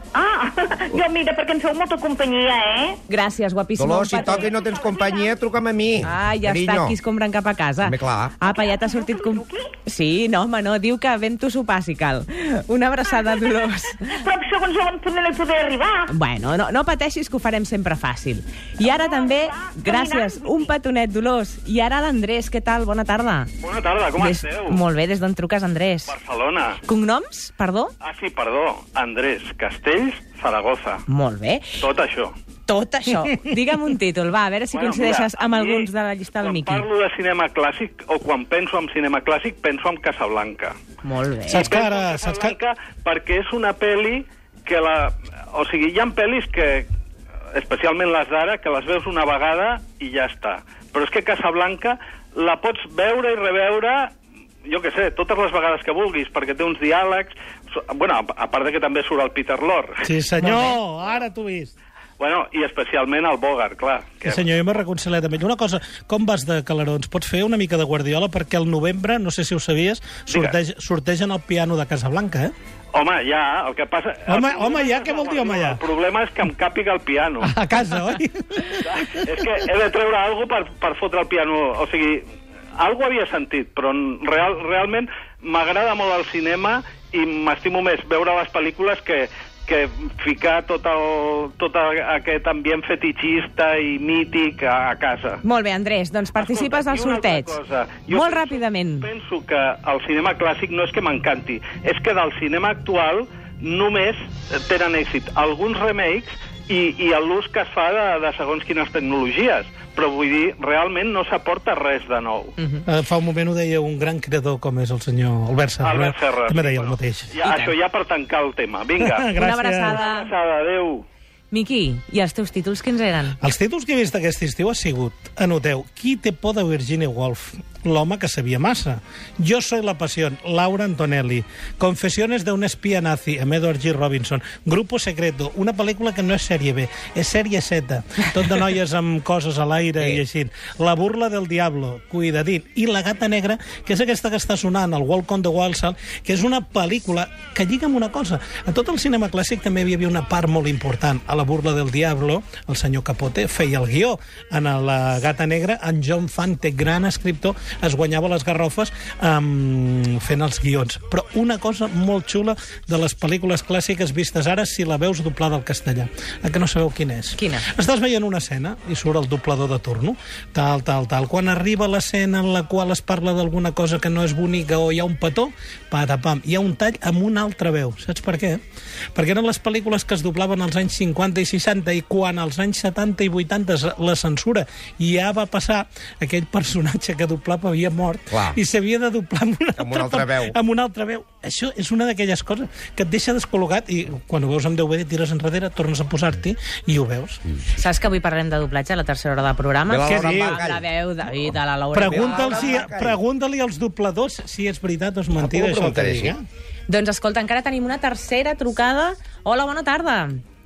Ah, jo mira, perquè em feu molta companyia, eh? Gràcies, guapíssima. Dolors, si Un petó. toca i no tens companyia, truca'm a mi. Ah, ja carinyo. està, aquí es compren cap a casa. Home, clar. Apa, ja t'ha sortit... Com... Sí, no, home, no, diu que vem tu sopar, si cal. Una Ah. abraçada, Dolors. Però segons on podré, no hi podré arribar. Bueno, no, no pateixis que ho farem sempre fàcil. I ara també, gràcies, un petonet, Dolors. I ara l'Andrés, què tal? Bona tarda. Bona tarda, com Des... esteu? Molt bé, des d'on truques, Andrés? Barcelona. Cognoms, perdó? Ah, sí, perdó. Andrés, Castells, Zaragoza. Molt bé. Tot això. tot això. Digue'm un títol, va, a veure si coincideixes mira, amb a mi, alguns de la llista del quan Miqui. parlo de cinema clàssic, o quan penso en cinema clàssic, penso en Casablanca. Molt bé. Saps que ara... eh, Saps que... Casablanca perquè és una pel·li que la... O sigui, hi ha pel·lis que, especialment les d'ara, que les veus una vegada i ja està. Però és que Casablanca la pots veure i reveure jo que sé, totes les vegades que vulguis, perquè té uns diàlegs... So- Bueno, a- a part de que també surt el Peter Lorre. eh, Sí, senyor, ara t'ho vist. Bueno, i especialment el Bogart, clar. Sí, senyor, jo m'he reconciliat amb ell. Una cosa, com vas de calarons? Pots fer una mica de guardiola? Perquè el novembre, no sé si ho sabies, sorteix, sortegen el piano de Casablanca, eh? Home, ja, el que passa... Home, el- home, ja, què vol dir, home, ja? El problema és que em càpiga el piano. Oh. A casa, oi? és que he de treure alguna per, per fotre el piano. O sigui, algo havia sentit, però en real, realment m'agrada molt el cinema i m'estimo més veure les pel·lícules que, que ficar tot, el, tot el, aquest ambient fetichista i mític a, a casa. Molt bé, Andrés, doncs participes Escolta, al i una altra sorteig. cosa. Jo Molt penso- ràpidament. Penso que el cinema clàssic no és que m'encanti, és que del cinema actual només tenen èxit alguns remakes i, i l'ús que es fa de, de segons quines tecnologies. Però vull dir, realment no s'aporta res de nou. Mm. Eh, Fa un moment ho deia un gran creador com és el senyor Albert Serra. Albert Serra. També deia el mateix. Ja, això ja per tancar el tema. Vinga. Gràcies. Una abraçada. abraçada. Adéu. Miqui, i els teus títols quins eren? Els títols que he vist aquest estiu ha sigut, anoteu, Qui té por de Virginia Woolf? L'home que sabia massa. Jo soy la pasión, Laura Antonelli. Confesiones de un espía nazi, amb Edward G. Robinson. Grupo Secreto, una pel·lícula que no és sèrie B, és sèrie Z. Tot de noies amb coses a l'aire i així. La burla del diablo, cuidadín. I La gata negra, que és aquesta que està sonant, el Walk on the Wild Side, que és una pel·lícula que lliga amb una cosa. A tot el cinema clàssic també hi havia una part molt important. A La burla del diablo, el senyor Capote feia el guió. En La gata negra, en John Fante, gran escriptor, es guanyava les garrofes um, fent els guions. Però una cosa molt xula de les pel·lícules clàssiques vistes ara, si la veus doblada al castellà, a que no sabeu quina és. Quina? Estàs veient una escena i surt el doblador de turno, tal, tal, tal. Quan arriba l'escena en la qual es parla d'alguna cosa que no és bonica o hi ha un petó, patapam, hi ha un tall amb una altra veu. Saps per què? Perquè eren les pel·lícules que es doblaven als anys 50 i 60 i quan als anys 70 i 80 es- la censura ja va passar, aquell personatge que doblava havia mort Clar. i s'havia de doblar amb una, Amb una altra veu. amb una altra veu. Això és una d'aquelles coses que et deixa descol·locat i quan ho veus amb DVD tires enrere, tornes a posar-t'hi i ho veus. Saps que avui parlem de doblatge a la tercera hora del programa? De la Què Laura diu? Marcall. Amb La veu de, i de la Laura. Pregunta'ls si, Marcall. pregunta-li als dobladors si és veritat o és mentida Ah, ho això que preguntaré, dic, sí. eh? Doncs escolta, encara tenim una tercera trucada. Hola, bona tarda.